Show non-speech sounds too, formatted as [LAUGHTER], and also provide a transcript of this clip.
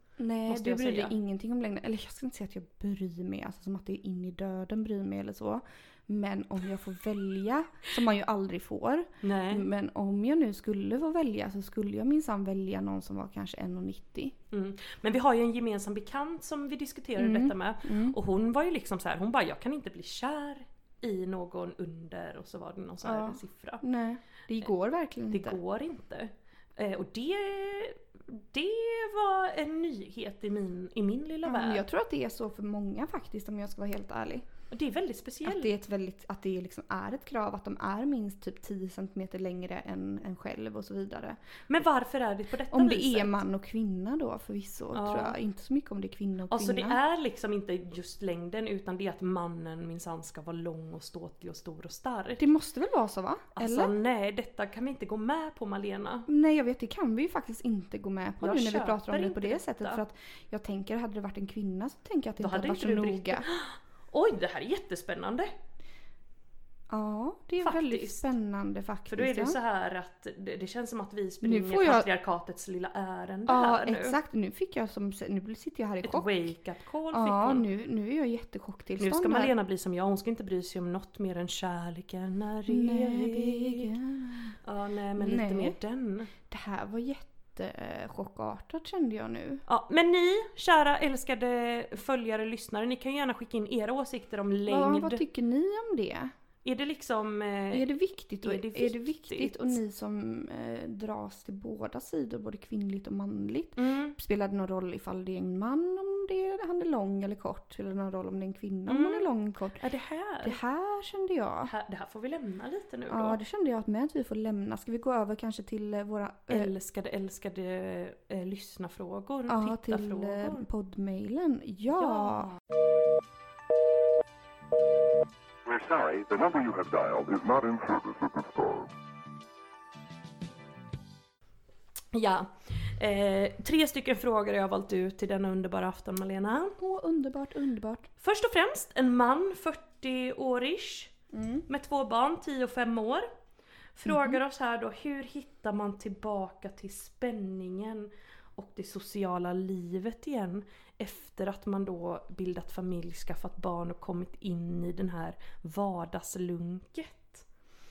Nej, Måste du jag bryr dig säga. ingenting om längden. Eller jag ska inte säga att jag bryr mig, alltså som att det är in i döden bryr mig eller så. Men om jag får välja, som man ju aldrig får. Nej. Men om jag nu skulle få välja så skulle jag minsann välja någon som var kanske 1,90. Mm. Men vi har ju en gemensam bekant som vi diskuterade Mm. detta med. Mm. Och hon var ju liksom så här, hon bara jag kan inte bli kär i någon under och så var det någon sån här Ja. siffra. Nej, det går verkligen Det inte. går inte. Eh, och det, det var en nyhet i min, i min lilla Ja, men värld. jag tror att det är så för många faktiskt om jag ska vara helt ärlig. Och det är väldigt speciellt. Att det, är ett väldigt, att det liksom är ett krav att de är minst typ 10 cm längre än en själv och så vidare. Men varför är det på detta Om det viset? är man och kvinna då förvisso Ja. tror jag. Inte så mycket om det är kvinna och Alltså det kvinna. är liksom inte just längden utan det är att mannen minsann ska vara lång och ståtlig och stor och stark. Det måste väl vara så va? Alltså Typ, Eller? nej, detta kan vi inte gå med på Malena. Nej jag vet, det kan vi ju faktiskt inte gå med på Jag nu när vi köper pratar om det inte på det detta. sättet. För att jag tänker, hade det varit en kvinna så tänker jag att det Då inte hade hade varit så inte du brytt noga. [GASPS] Oj, det här är jättespännande! Ja, det är väldigt Faktiskt. spännande faktiskt. För då är det ja. så här att det, det känns som att vi springer får jag- patriarkatets lilla ärende Ja, här nu. exakt. Nu fick jag som, nu sitter jag här i Ett chock. wake-up call fick Ja, hon. nu, nu är jag i Nu jättechock-tillstånd ska här. Malena bli som jag, hon ska inte bry sig om något mer än kärleken är evig. Nävigen. Ja, nej Nej. men lite mer den. Det här var jättechockartat kände jag nu. Ja, men ni, kära älskade följare och lyssnare, ni kan ju gärna skicka in era åsikter om Vad, längd. vad tycker ni om det? är det liksom... Eh, Är det viktigt? Och, är det Är det viktigt? viktigt? Och ni som eh, dras till båda sidor, både kvinnligt och manligt. mm, Spelar det någon roll ifall det är en man, om det är, han är lång eller kort? Spelar det någon roll om det är en kvinna, om hon är Mm. lång eller kort? är det här? Det Det här? här kände jag. Det här får vi lämna lite nu då. Ja, det kände jag att med att vi får lämna. Ska vi gå över kanske till eh, våra... eh, Älskade, älskade eh, lyssnafrågor, Ja, till tittarfrågor. eh, poddmailen. Ja! Ja. We're sorry, the number you have dialed is not in service at this time. Ja. Eh, tre stycken frågor jag har valt ut till denna underbara afton Malena. Åh, underbart, underbart. Först och främst en man, 40-årish, med två barn, 10 och 5 år. Frågar oss här då, hur hittar man tillbaka till spänningen och det sociala livet igen efter att man då bildat familj, skaffat barn och kommit in i den här vardagslunket?